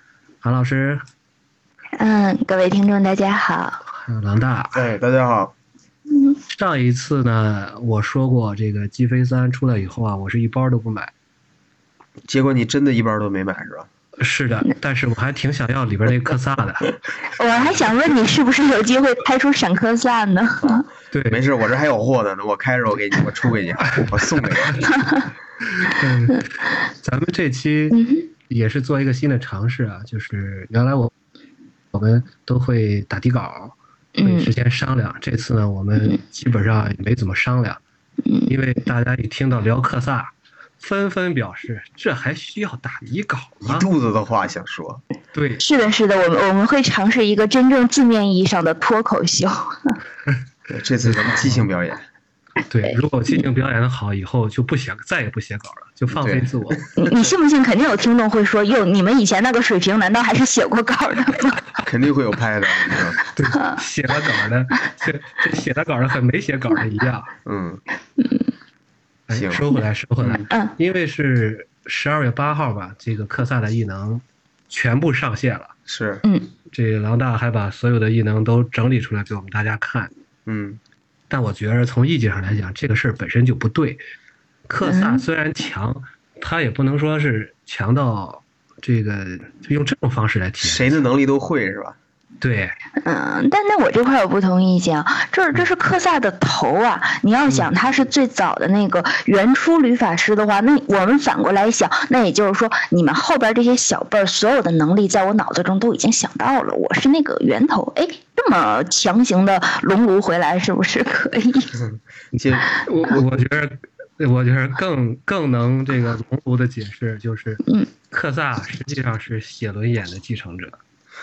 韩老师，嗯，各位听众大家好，还有狼大。哎，大家好，嗯上一次呢，我说过这个 G 飞三出来以后啊，我是一包都不买。结果你真的一包都没买是吧？是的，但是我还挺想要里边那科萨的。我还想问你是不是有机会拍出闪客萨呢？对，没事，我这还有货呢，我开着我给你， 我出给你，我送给你。嗯，咱们这期也是做一个新的尝试啊，就是原来我我们都会打底稿，会嗯事先商量。这次呢，我们基本上也没怎么商量，嗯因为大家一听到聊克萨，纷纷表示这还需要打底稿吗一？肚子的话想说，对，是的，是的，我们我们会尝试一个真正字面意义上的脱口秀。对这次咱们即兴表演，对，如果即兴表演的好，以后就不写，再也不写稿了，就放飞对自我。你你信不信？肯定有听众会说：“哟，你们以前那个水平，难道还是写过稿的吗肯定会有拍的。你说 对，写了稿的，写这写了稿的和没写稿的一样。嗯，哎，行收回来，收回来。嗯因为是十二月八号吧，这个克萨的异能全部上线了。是，？”嗯，这狼大还把所有的异能都整理出来给我们大家看。嗯，但我觉得从意见上来讲，这个事儿本身就不对。克萨嗯虽然强，他也不能说是强到这个就用这种方式来体验。谁的能力都会是吧？对，嗯，但那我这块有不同意见啊，这这是克萨的头啊。你要想他是最早的那个原初律法师的话，那我们反过来想，那也就是说，你们后边这些小辈儿所有的能力，在我脑子中都已经想到了，我是那个源头。哎，这么强行的龙炉回来，是不是可以？ 接我我觉得。我觉得更更能这个模糊的解释就是嗯，克萨实际上是写轮眼的继承者。